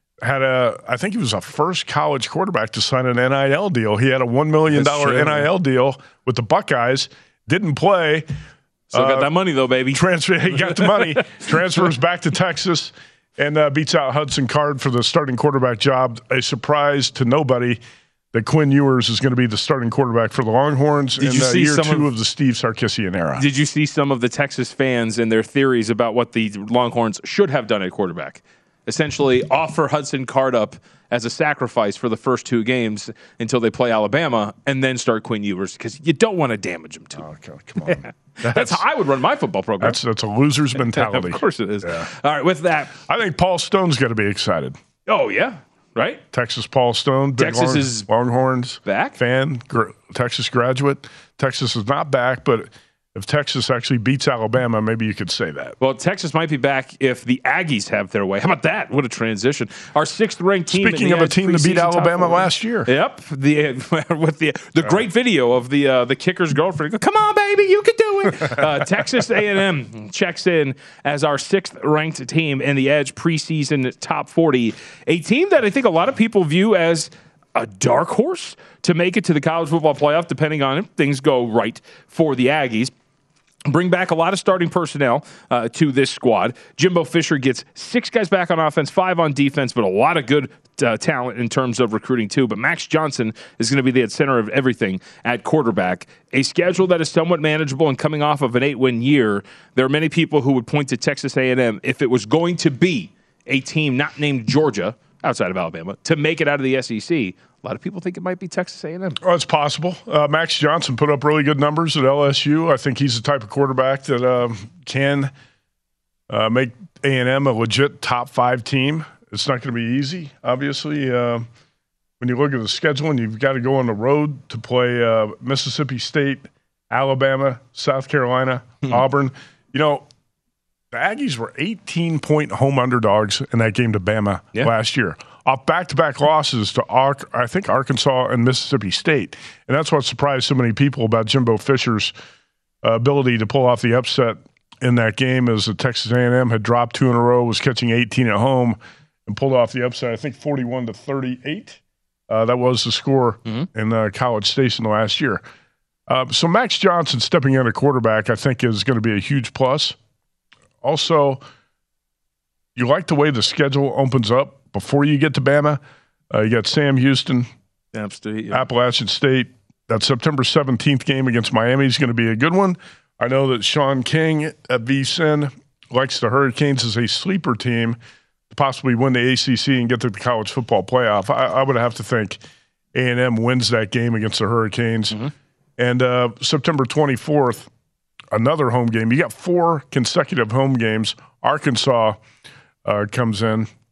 Had a, I think he was a first college quarterback to sign an NIL deal. He had a $1 million That's. NIL deal with the Buckeyes, didn't play. Still Uh, got that money though, baby. transfer. He got the money. transfers back to Texas and uh, beats out Hudson Card for the starting quarterback job. A surprise to nobody that Quinn Ewers is going to be the starting quarterback for the Longhorns Did in you uh, year some two of- of, the Steve Sarkisian era. Did you see some of the Texas fans and their theories about what the Longhorns should have done at quarterback? Essentially offer Hudson Card up as a sacrifice for the first two games until they play Alabama, and then start Quinn Ewers because you don't want to damage them too. Okay, come on. That's, how I would run my football program. That's that's a loser's mentality. of course it is. All right, with that, I think Paul Stone's going to be excited. oh yeah, right. Texas Paul Stone, big Texas is Longhorns back? fan, gr- Texas graduate. Texas is not back, but if Texas actually beats Alabama, maybe you could say that. Well, Texas might be back if the Aggies have their way. How about that? What a transition! Our sixth ranked team. in Speaking of a team that beat Alabama last year. Yep, the with the the great video of the uh, the kicker's girlfriend. Come on, baby, you can do it. Uh, Texas A and M checks in as our sixth ranked team in the Edge preseason top forty. A team that I think a lot of people view as a dark horse to make it to the college football playoff, depending on if things go right for the Aggies bring back a lot of starting personnel uh, to this squad. Jimbo Fisher gets six guys back on offense, five on defense, but a lot of good uh, talent in terms of recruiting too. But Max Johnson is going to be the center of everything at quarterback. A schedule that is somewhat manageable and coming off of an eight-win year. There are many people who would point to Texas A&M if it was going to be a team not named Georgia outside of Alabama to make it out of the SEC. A lot of people think it might be Texas A&M. Oh, it's possible. Uh, Max Johnson put up really good numbers at LSU. I think he's the type of quarterback that um, can uh, make A&M a legit top five team. It's not going to be easy, obviously. Uh, when you look at the schedule, and you've got to go on the road to play uh, Mississippi State, Alabama, South Carolina, Auburn. You know, the Aggies were 18 point home underdogs in that game to Bama Yeah. last year. Off back to back losses to, I think, Arkansas and Mississippi State. And that's what surprised so many people about Jimbo Fisher's uh, ability to pull off the upset in that game as the Texas A&M had dropped two in a row, was catching 18 at home, and pulled off the upset, I think 41 to 38. Uh, that was the score in uh, College Station last year. Uh, so Max Johnson stepping in at quarterback, I think, is going to be a huge plus. Also, you like the way the schedule opens up before you get to Bama. Uh, you got Sam Houston, App State, yeah. Appalachian State. That September 17th game against Miami is going to be a good one. I know that Sean King at VSIN likes the Hurricanes as a sleeper team to possibly win the ACC and get to the college football playoff. I, I would have to think A&M wins that game against the Hurricanes. And uh, September 24th, another home game. You got four consecutive home games. Arkansas uh, comes in.